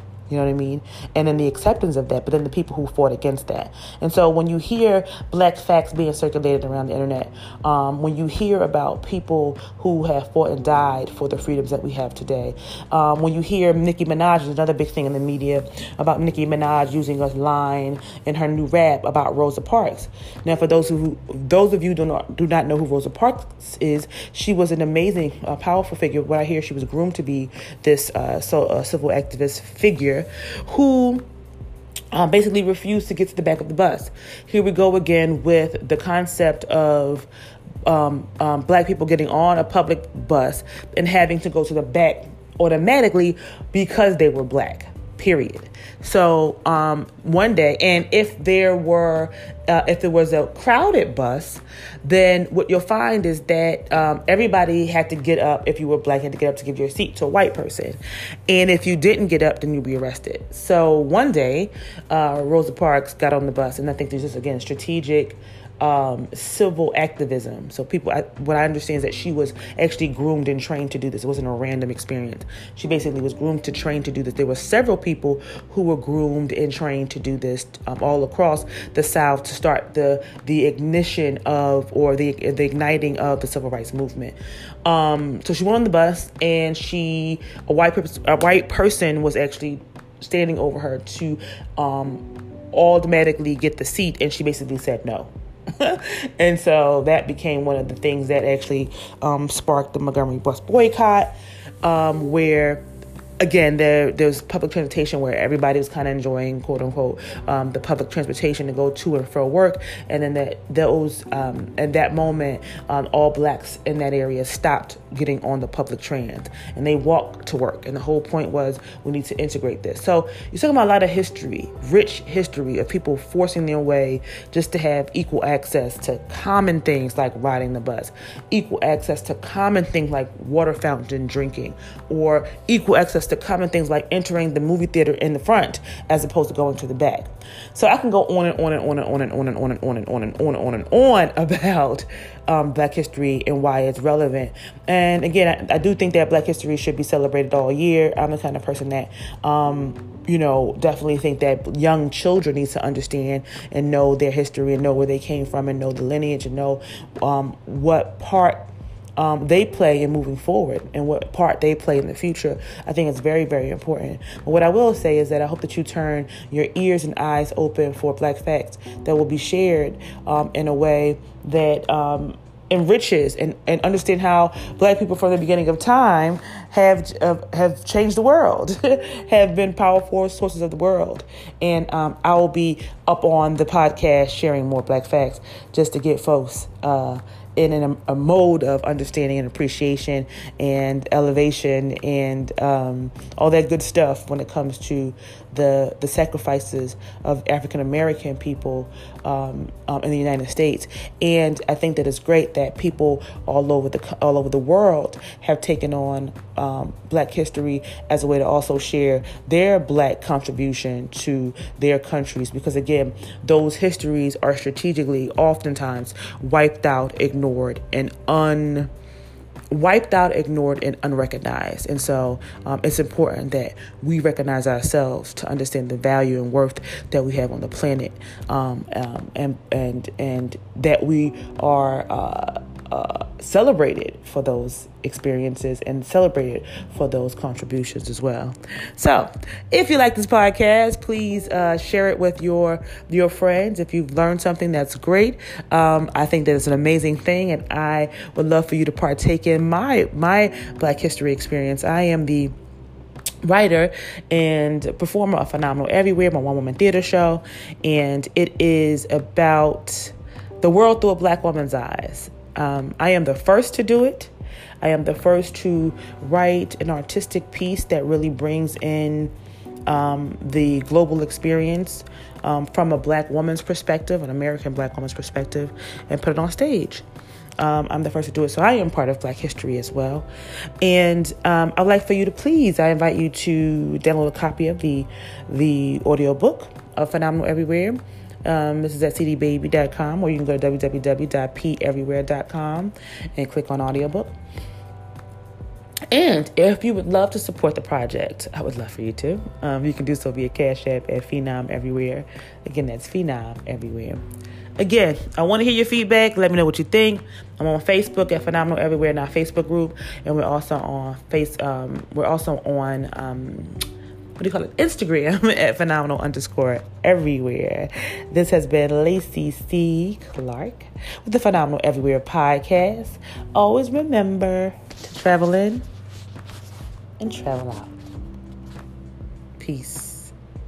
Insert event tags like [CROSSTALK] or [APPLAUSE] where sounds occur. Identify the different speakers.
Speaker 1: You know what I mean? And then the acceptance of that, but then the people who fought against that. And so when you hear black facts being circulated around the internet, um, when you hear about people who have fought and died for the freedoms that we have today, um, when you hear Nicki Minaj is another big thing in the media about Nicki Minaj using a line in her new rap about Rosa Parks. Now, for those who those of you do not do not know who Rosa Parks is, she was an amazing, uh, powerful figure. What I hear, she was groomed to be this uh, so uh, civil activist figure who. Uh, basically refused to get to the back of the bus. Here we go again with the concept of um, um, black people getting on a public bus and having to go to the back automatically because they were black period. So um, one day, and if there were, uh, if there was a crowded bus, then what you'll find is that um, everybody had to get up. If you were black, had to get up to give your seat to a white person, and if you didn't get up, then you'd be arrested. So one day, uh, Rosa Parks got on the bus, and I think there's just again strategic um, civil activism. So people, I, what I understand is that she was actually groomed and trained to do this. It wasn't a random experience. She basically was groomed to train to do this. There were several people who were groomed and trained to do this um, all across the South to start the the ignition of or the the igniting of the civil rights movement. Um, so she went on the bus and she a white a white person was actually standing over her to um, automatically get the seat, and she basically said no. [LAUGHS] and so that became one of the things that actually um, sparked the Montgomery bus boycott, um, where again, there there's public transportation where everybody was kind of enjoying quote unquote um, the public transportation to go to and fro work, and then that those um, at that moment, um, all blacks in that area stopped getting on the public trans and they walked to work. And the whole point was we need to integrate this. So you're talking about a lot of history, rich history of people forcing their way just to have equal access to common things like riding the bus, equal access to common things like water fountain drinking, or equal access to common things like entering the movie theater in the front as opposed to going to the back. So I can go on and on and on and on and on and on and on and on and on and on and on about um, Black history and why it's relevant. And again, I, I, do think that Black history should be celebrated all year. I'm the kind of person that, um, you know, definitely think that young children need to understand and know their history and know where they came from and know the lineage and know um, what part um, they play in moving forward and what part they play in the future. I think it's very, very important. But what I will say is that I hope that you turn your ears and eyes open for Black Facts that will be shared um, in a way that um, enriches and, and understand how Black people from the beginning of time have uh, have changed the world, [LAUGHS] have been powerful sources of the world. And um, I will be up on the podcast sharing more Black Facts just to get folks. Uh, in a, a, mode of understanding and appreciation and elevation and um, all that good stuff when it comes to the the sacrifices of African American people um, um, in the United States. And I think that it's great that people all over the all over the world have taken on um, Black history as a way to also share their Black contribution to their countries. Because again, those histories are strategically oftentimes wiped out, ignored, and un wiped out, ignored, and unrecognized. And so um, it's important that we recognize ourselves to understand the value and worth that we have on the planet, um, um, and and and that we are. Uh, uh, celebrated for those experiences and celebrated for those contributions as well. So, if you like this podcast, please uh, share it with your your friends. If you've learned something, that's great. Um, I think that it's an amazing thing, and I would love for you to partake in my my Black History experience. I am the writer and performer of Phenomenal Everywhere, my one woman theater show, and it is about the world through a black woman's eyes. Um, I am the first to do it. I am the first to write an artistic piece that really brings in um, the global experience um, from a black woman's perspective, an American black woman's perspective, and put it on stage. Um, I'm the first to do it, so I am part of Black History as well. And um, I'd like for you to please, I invite you to download a copy of the the audio book of Phenomenal Everywhere. Um, this is at cdbaby.com, or you can go to www.peverywhere.com and click on audiobook. And if you would love to support the project, I would love for you to. Um, you can do so via Cash App at Phenom Everywhere. Again, that's Phenom Everywhere. Again, I want to hear your feedback. Let me know what you think. I'm on Facebook at Phenomenal Everywhere in our Facebook group, and we're also on face. Um, we're also on um, what do you call it? Instagram [LAUGHS] at Phenomenal underscore Everywhere. This has been Lacey C. Clark with the Phenomenal Everywhere podcast. Always remember to travel in and travel out. Peace